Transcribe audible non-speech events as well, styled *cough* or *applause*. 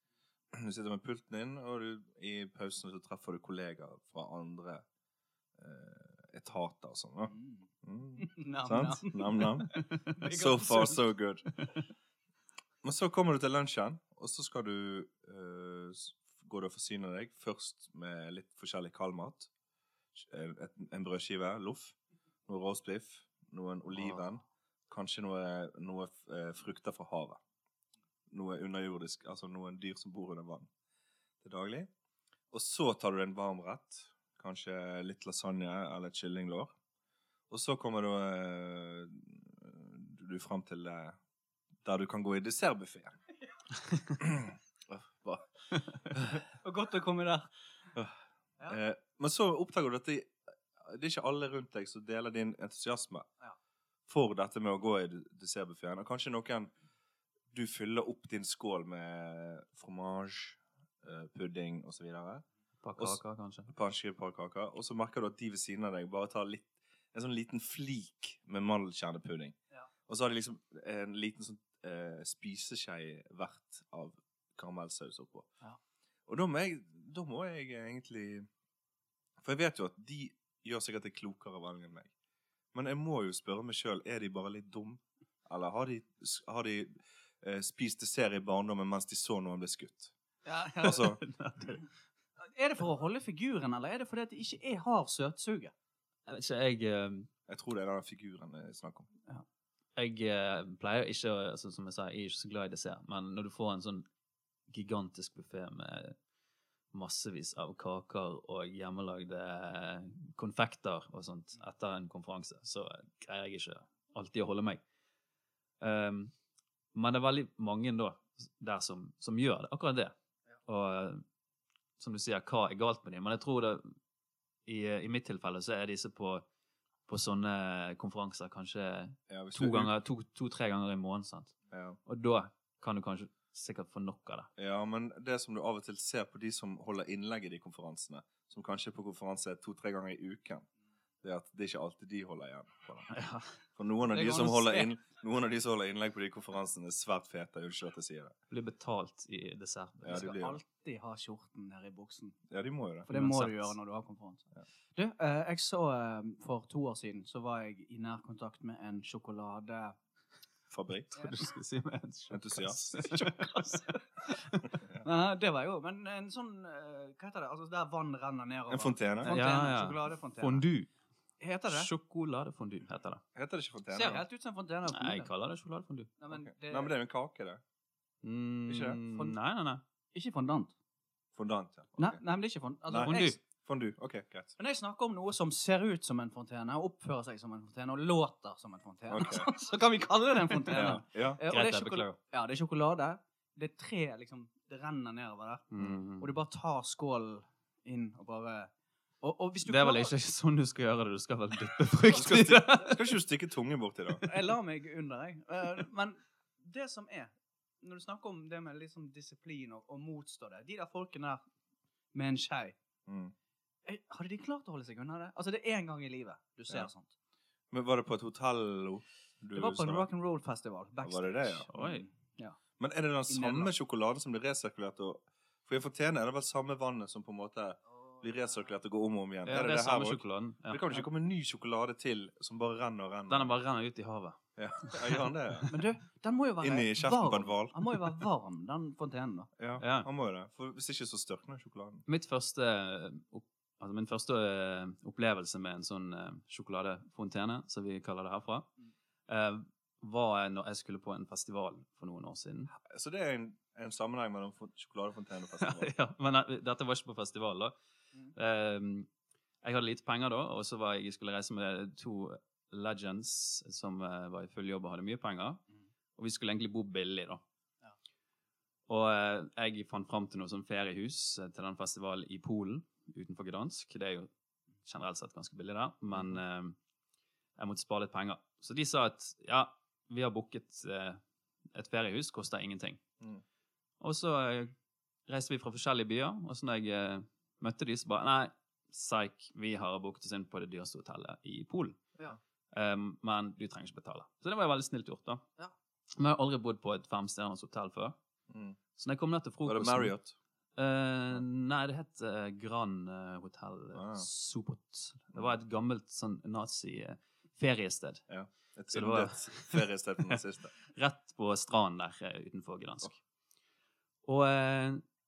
Du sitter med pulten din, og du, i pausen så treffer du kollegaer fra andre eh, etater og sånn. da. Mm. Mm. *laughs* Nam, Sant? nam. Nam-nam. *laughs* Big So up, far, Sult. so good. Men så kommer du til lunsjen, og så skal du eh, s- går du og forsyner deg først med litt forskjellig kaldmat. En, et- en brødskive, loff, noe roastbiff, noen oliven, kanskje noe, noe eh, frukter fra havet. Noe underjordisk, altså noen dyr som bor under vann til daglig. Og så tar du en varm rett, kanskje litt lasagne eller et kyllinglår. Og så kommer du, eh, du frem til eh, der du kan gå i dessertbuffeen. *clears throat* Og godt å komme der. Ja. Eh, men så oppdager du at det, det er ikke alle rundt deg som deler din entusiasme Ja. for dette med å gå i d- dessertbuffeen. Og kanskje noen du fyller opp din skål med fromage, eh, pudding osv. Et par kaker, kanskje. Kanskje et par kaker. Og så merker du at de ved siden av deg bare tar litt, en sånn liten flik med mandelkjernepudding. Ja. Og så har de liksom en liten sånn eh, spiseskje hvert av karamellsaus oppå. Ja. Og da må, jeg, da må jeg egentlig For jeg vet jo at de gjør sikkert et klokere valg enn meg. Men jeg må jo spørre meg sjøl er de bare litt dum? Eller har de, har de eh, spist dessert i barndommen mens de så noen bli skutt? Ja, ja. *laughs* *laughs* Altså, Er det for å holde figuren, eller er det fordi at det ikke er hard søtsuge? Jeg vet ikke, jeg eh, jeg tror det er den figuren jeg snakker om. Jeg eh, pleier ikke å altså, Som jeg sa, jeg er ikke så glad i dessert, men når du får en sånn gigantisk buffé med massevis av kaker og hjemmelagde konfekter og sånt etter en konferanse, så greier jeg ikke alltid å holde meg. Um, men det er veldig mange da der som, som gjør det, akkurat det. Og eh, som du sier, hva er galt med dem? Men jeg tror det i, i mitt tilfelle så er disse på, på sånne konferanser kanskje Ja, hvis to-tre du- ganger, to, to, tre ganger i måneden. sant? Ja. Og da kan du kanskje sikkert få nok av det. Ja, men det som du av og til ser på de som holder innlegg i de konferansene, som kanskje er på konferanse to-tre ganger i uken, det er at det er ikke alltid de holder igjen. på det. Ja. For noen av, Det de går som an å holder se. inn, noen av de som holder innlegg på de konferansene, er svært fete. Unnskyld at jeg sier det. Blir betalt i liksom. dessert. Ja, Du det skal blir det. alltid ha skjorten nede i buksen. Ja, de må jo det. For det må Uansett. du gjøre når du har konferanse. Ja. Du, eh, jeg så eh, for to år siden så var jeg i nærkontakt med en sjokolade... Fabrikk. Hva du skulle si med en sjokkass. *laughs* Entusiast. Sjokkass. Nei, det var jeg òg, men en sånn eh, Hva heter det? Altså der vann renner nedover. En fontene. Fontene, Ja, ja. Sjokoladefontene. *laughs* Fondue. Heter det? Sjokoladefondue heter det. Heter det ikke fontene? Ser da? helt ut som en fontene. av Nei, jeg fugler. kaller det sjokoladefondue. Nei, men Ok. det, Nei, men det er jo en kake, det. Mm, Ikke det? Fond- Nei, nei, nei. Ikke fondant. Fondant, ja. Nei, Altså, Ok. nei, men det er ikke fondant. Nei. jeg, Fondue. Fondue. Ok, greit. Men jeg snakker om noe som ser ut som en fontene, og oppfører seg som en fontene, og låter som en fontene. Ok. *laughs* Så kan vi kalle Sånn det en fontene. Ja. ja. Eh, og Greit, det er jeg sjokolade. beklager. Ja, det er sjokolade. Det er tre, liksom, det renner nedover der. Mm. Og du bare tar skålen inn og bare Og, og hvis du Det er vel klarer- ikke sånn du skal gjøre det. Du skal *laughs* vel dyppe Du frukt skal i det. Skal ikke du stikke tunge borti da? *laughs* Jeg lar meg under, jeg. Eh, men det som er Når du snakker om det med liksom disiplin og, og motstå det De der folkene der med en skei Mm. jeg- Hadde de klart å holde seg unna det? Altså, det er én gang i livet du ser Ja. sånt. Men var det på et hotell? Lo? Du Det var på sa en det? rock'n'roll-festival. Var det det, ja? Mm. Oi. Men er det den samme Nederland. sjokoladen som blir resirkulert? Og, for jeg fortjener er det vel samme vannet som på en måte blir resirkulert og går om og om igjen? Ja, er det er her samme også? sjokoladen. Ja. Det kan jo ikke komme ny sjokolade til som bare renner og renner. Den bare renner ut i havet. Ja, ja, gjør han det? ja? *laughs* Men du, den må jo være Inn i kjeften på varm. en hval. Den må jo være varm, den fontenen. da. Ja, Ja. han må jo det. For Hvis ikke, så størkner sjokoladen. Mitt første, eh, opp, altså min første eh, opplevelse med en sånn eh, sjokoladefontene, som vi kaller det herfra, eh, var når jeg skulle på en festival for noen år siden. Så det er en, en sammenheng mellom fo- sjokoladefontene og *laughs* festival. ja, men eh, dette var ikke på festival, da. Mm. Eh, jeg hadde lite penger da, og så var jeg, skulle jeg reise med to legends som eh, var i full jobb og hadde mye penger. Mm. Og vi skulle egentlig bo billig, da. Ja. Og eh, jeg fant fram til noe sånn feriehus eh, til den festivalen i Polen, utenfor Gdansk. Det er jo generelt sett ganske billig der, men Mm. eh, jeg måtte spare litt penger. Så de sa at ja, vi har booket eh, et feriehus, koster ingenting. Mm. Og så eh, reiste vi fra forskjellige byer, og så når jeg eh, møtte de, så bare Nei, psyk, vi har booket oss inn på det dyreste hotellet i Polen. Ja. Um, men du trenger ikke betale. Så det var jo veldig snilt gjort, da. Ja. Men jeg har aldri bodd på et femstjerners hotell før. Mm. Så når jeg kom ned til Var frokosten det Marriott? Eh, nei, det het eh, Gran eh, Hotel eh, Ah. Sopot. Det var et gammelt sånn nazi-feriested. Et Så det var- yndet feriested for *laughs* nazister. Rett på stranden der eh, utenfor Gdansk. Og eh,